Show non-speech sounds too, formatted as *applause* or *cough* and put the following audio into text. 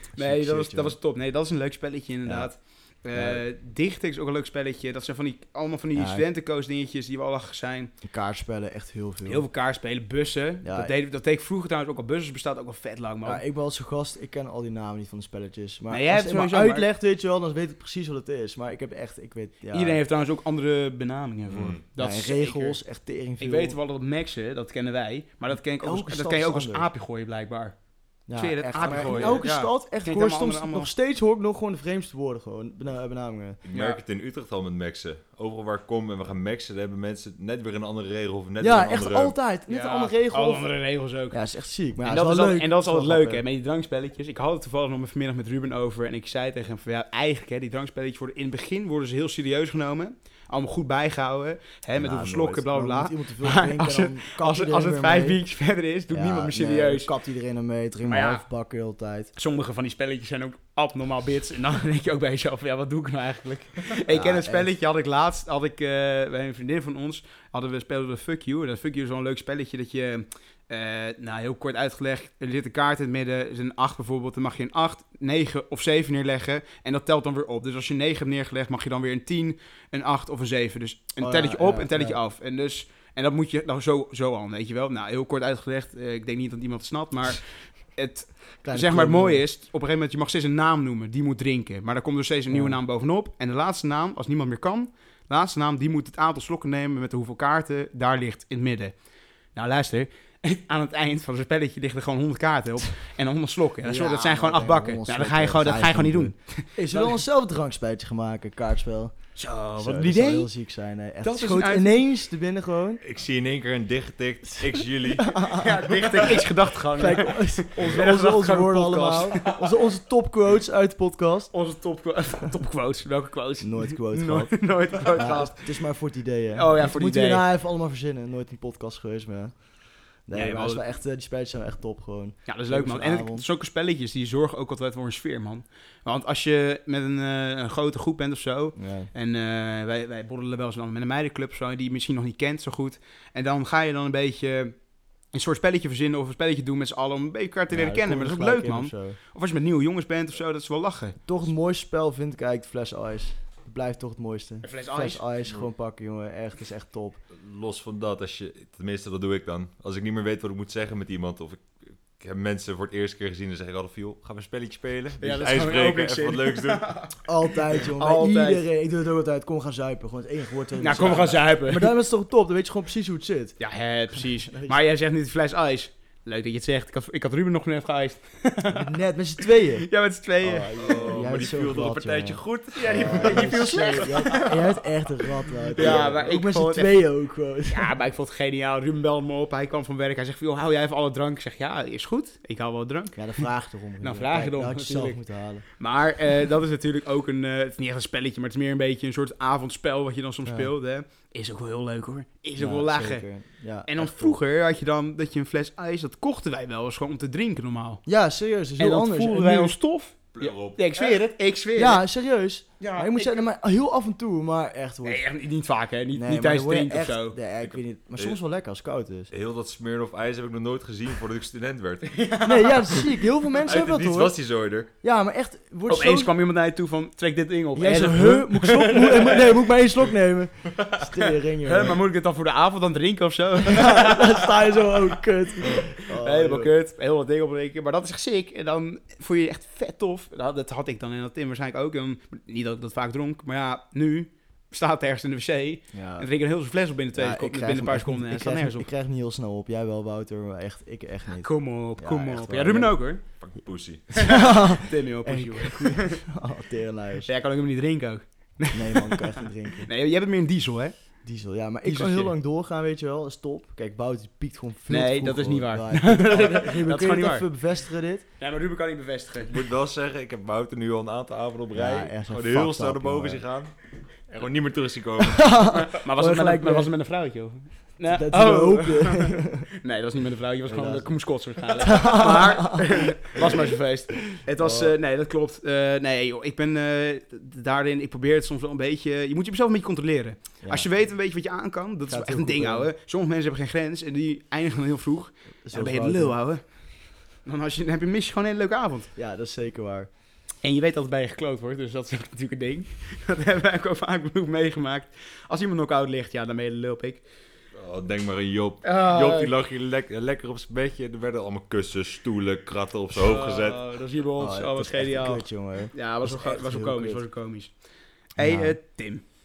Nee, dat was, dat was top. Nee, dat is een leuk spelletje inderdaad. Eh Dichtix is ook een leuk spelletje. Dat zijn van die, allemaal van die Ja. studentenkoos dingetjes die we al zijn. *laughs* Kaartspellen, echt heel veel. Heel veel kaartspelen, bussen. Ja. dat, deed, dat deed ik vroeger trouwens ook al. Bussen bestaat ook al vet lang, man. Ja, ik ben als een gast, ik ken al die namen niet van de spelletjes. Maar Nee, jij als hebt het maar sowieso, maar- uitlegt, weet je wel, dan weet ik precies wat het is. Maar ik heb echt, ik weet, ja, Iedereen heeft trouwens ook andere benamingen voor. Mm. ja, Dat en is regels, zeker. echt tering veel. Ik weet wel dat maxen, dat kennen wij. Maar dat ken, ik ook als- Elke dat stad ken je is ook als anders. aapje gooien, blijkbaar. ja, zweer het, echt, apen maar in gooien. elke Ja. stad, echt, Kent ik hoor allemaal- soms, allemaal- nog steeds hoor ik nog gewoon de vreemdste woorden gewoon, bena- benamingen. Ik merk Ja. het in Utrecht al met maxen. Overal waar ik kom en we gaan maxen, dan hebben mensen net weer een andere regel of net weer ja, een echt andere... altijd, net Ja, een andere regel. alle of- andere regels ook. Ja, is echt ziek, maar ja, en, dat is is wel al- leuk. en dat is altijd wel leuk, hè, grappig. met die drankspelletjes. Ik had het toevallig nog vanmiddag met Ruben over. En ik zei tegen hem van, ja, eigenlijk, hè, die drankspelletjes worden in het begin worden ze heel serieus genomen. Allemaal goed bijgehouden, hè, met hoeveel Ja, nooit. slokken, bla, bla, Dan moet bla. *laughs* iemand te Maar veel drinken, als dan kapt Als, het- iedereen als het er vijf mee. biertjes *laughs* verder is, doet Ja, niemand meer nee, serieus. dan kapt iedereen ermee, drinkt Maar maar ja. half bakken heel de tijd. Sommige van die spelletjes zijn ook abnormaal bits. En dan *laughs* denk je ook bij jezelf, ja, wat doe ik nou *laughs* eigenlijk? Ja, ik ken een echt. spelletje, had ik laatst, had ik eh, bij een vriendin van ons, hadden we speelden we Fuck You. En dat Fuck You is wel een leuk spelletje dat je, eh, nou heel kort uitgelegd, er zit een kaart in het midden, er is een 8 bijvoorbeeld, dan mag je een 8, 9 of 7 neerleggen. En dat telt dan weer op. Dus als je 9 hebt neergelegd, mag je dan weer een 10, een 8 of een 7. Dus een Oh, telletje ja, op, ja, een telletje ja. af. En dus... En dat moet je nou zo, zo aan, weet je wel. Nou, heel kort uitgelegd. eh, ik denk niet dat iemand het snapt, *laughs* maar het, Kleine zeg maar het kleur. mooie is, op een gegeven moment, je mag steeds een naam noemen, die moet drinken. Maar daar komt er steeds een Ja. nieuwe naam bovenop. En de laatste naam, als niemand meer kan, de laatste naam, die moet het aantal slokken nemen met de hoeveel kaarten daar ligt in het midden. Nou, luister, *laughs* aan het eind van zo'n spelletje liggen er gewoon 100 kaarten op en 100 slokken. En dat, Ja, dat zijn gewoon maar acht nee, bakken. Nou, 100 dat ga je gewoon, dat ga je slokken, gewoon niet doen. Hey, zullen we onszelf een drankspelletje gaan maken, kaartspel? Zo, Zo, wat een dat zou idee. heel ziek zijn, hè. Echt, Dat dat is schoot een uit- ineens te binnen gewoon. Ik zie in één keer een *laughs* dichtgetikt x jullie. Ja, dicht *laughs* ik niks gedacht Kijk, gewoon. *laughs* onze, dacht, onze, onze gewoon woorden een podcast. allemaal. Onze, onze topquotes uit de *laughs* podcast. Onze top, top quotes, welke quotes? Nooit quote gehad. Nooit, nooit een quote Ja, gehad. het is maar voor het idee, hè. Oh ja, voor het Moeten we idee. nou even allemaal verzinnen. Nooit een podcast geweest, maar... Nee, Nee, maar maar- het is wel echt, eh, die spelletjes zijn wel echt top gewoon. Ja, dat is leuk, man. En het, zulke spelletjes, die zorgen ook altijd voor een sfeer, man. Want als je met een, eh, een grote groep bent of zo... Ja. En eh, wij, wij borrelen wel eens dan met een meidenclub of zo... die je misschien nog niet kent zo goed. En dan ga je dan een beetje een soort spelletje verzinnen... of een spelletje doen met z'n allen om een beetje elkaar te leren Ja, kennen. Maar dat is komt ook leuk, er man. gelijk in dus. of Of als je met nieuwe jongens bent of zo, dat is wel lachen. zo. Toch het mooiste spel vind ik eigenlijk Flash Ice. Dat blijft toch het mooiste. Fles Flash Ice, gewoon pakken, jongen. Echt, dat is echt top. Los van dat, als je, tenminste dat doe ik dan. Als ik niet meer weet wat ik moet zeggen met iemand of ik Ik heb mensen voor het eerste keer gezien en zeggen altijd van, joh, gaan we een spelletje spelen? Ja, Ja, dat dat is gewoon een ijsbreken, even wat leuks doen. *laughs* Altijd, jongen. Altijd. Bij iedereen. Ik doe het ook altijd. Kom gaan zuipen. Gewoon het enige woord. dat ik Nou, zeg. kom, we gaan zuipen. Maar daarom is het toch top. Dan weet je gewoon precies hoe het *laughs* zit. Ja, hè, *laughs* precies. Maar jij zegt niet een fles ijs. Leuk dat je het zegt. Ik had, ik had Ruben nog net geëist. Net met z'n tweeën. Ja, met z'n tweeën. Oh, joh, maar bent die zo viel er een glad, partijtje jongen. goed. Ja, die, Ah, die viel shit. slecht. Jij jij hebt echt een rat, Wouter. Ja, maar ik ook met z'n vond het tweeën ook gewoon. Ja, maar ik vond het geniaal. Ruben belde me op. Hij kwam van werk. Hij zegt, joh, hou jij even alle drank? Ik zeg, ja, is goed. Ik hou wel drank. Ja, dan vraag je erom. Nou, vraag je Kijk, erom, Dat had je zelf natuurlijk. moeten halen. Maar *laughs* eh, dat is natuurlijk ook een... eh, het is niet echt een spelletje, maar het is meer een beetje een soort avondspel wat je dan soms Ja. speelt. Hè. Is ook wel heel leuk hoor. Is ook Ja, wel lachen. zeker. Ja, En dan echt top. vroeger had je dan dat je een fles ijs, dat kochten wij wel eens gewoon om te drinken normaal. Ja, serieus. Dat is en heel dan anders. voelden En wij nu- ons tof. Pleur op. Ja, ik zweer het. Ik zweer het. Ja, serieus. Ja, Maar ik moet ik- zeggen, maar heel af en toe, maar echt hoor. Nee, echt niet- niet vaak hè. Niet, Nee, niet maar tijdens dan word je drinken of zo. echt- Nee, ik Ik- weet niet. Maar eh, soms wel lekker als het koud is. Heel dat Smirnoff ijs heb ik nog nooit gezien voordat ik student werd. Nee, ja, dat zie ik. Heel veel mensen Uit hebben het dat niets hoor. was die zo er. Ja, maar echt, wordt zo... Opeens Oh, kwam iemand naar je toe van, trek dit ding op. Jij En zegt, dan, huh, moet *laughs* ik slok? Moet, eh, nee, moet ik maar één slok nemen? Stering, Huh, maar joh. moet ik het dan voor de avond dan drinken of zo? *laughs* Ja, dan sta je zo, oh, kut. Oh, Helemaal joh. kut. Heel wat dingen opbreken. Maar dat is echt sick. En dan voel je je echt vet tof. Nou, dat had ik dan en dat Tim waarschijnlijk ook. En, niet dat ik dat vaak dronk. Maar ja, nu staat ergens in de wc. Ja. En drink een heel zijn fles op binnen, twee Ja, ik seconden, krijg binnen een paar hem echt seconden. En het niet- ik staat krijg, nergens hem- ik op. krijg hem niet heel snel op. Jij wel, Wouter, maar echt, ik echt niet. *laughs* Kom op, Ja, kom echt op. waar. Ja, Ruben Ja. ook hoor. Fucking pussy. Tim, joh, Echt. pussy, joh. *laughs* Oh, terenluiers. Ja, Jij kan ook hem niet drinken ook. Nee man, ik kan echt niet drinken. Nee, jij bent meer een diesel, hè? Diesel, ja, maar ik kan heel Dieseltje. lang doorgaan, weet je wel. Dat is top. Kijk, Wouter die piekt gewoon veel Nee, te dat vroeg, is niet hoor. waar. *laughs* Ja, ik- Oh, Ruben, gewoon kun je niet het waar. even bevestigen dit? Ja, maar Ruben kan niet bevestigen. Ik moet wel zeggen, ik heb Wouter nu al een aantal avonden op Ja, rij. echt een gewoon fucked heel up, snel naar boven zien jongen. gaan. En gewoon niet meer terug zien komen. Maar was, het, met, gelijk maar was weer. het met een vrouwtje, of? Nee, Dat oh. *laughs* hoop Nee, dat was niet met een vrouwtje. was Nee, gewoon dat dat is- ik moest *laughs* kotsen waarschijnlijk. maar, *laughs* was maar zijn feest. Het was, Oh. eh, nee, dat klopt. Eh, nee, joh, ik ben eh, d- daarin, ik probeer het soms wel een beetje, je moet jezelf een beetje controleren. Als je weet een beetje wat je aan kan, dat is Gaat wel echt heel een goed, ding, hoor. ouwe. Sommige mensen hebben geen grens en die eindigen dan heel vroeg. Zoals Dan ben je de Wouter. lul, ouwe. Dan, als je, dan heb je, mis je gewoon een hele leuke avond. Ja, dat is zeker waar. En je weet dat het bij je gekloot wordt, dus dat is ook *laughs* natuurlijk een ding. Dat hebben wij ook al vaak genoeg meegemaakt. Als iemand nog oud ligt, ja, dan ben je de lul, pik. Oh, denk maar aan Job. Ah. Job die lag hier lek- lekker op zijn bedje. Er werden allemaal kussens, stoelen, kratten op zijn hoofd gezet. Oh, dat is hier bij ons. Oh, Oh, dat wat is echt geniaal. Kut, jongen. Ja, was, Dat is wel, echt was wel heel komisch, kut. was wel komisch. hey, Ja. eh, Tim.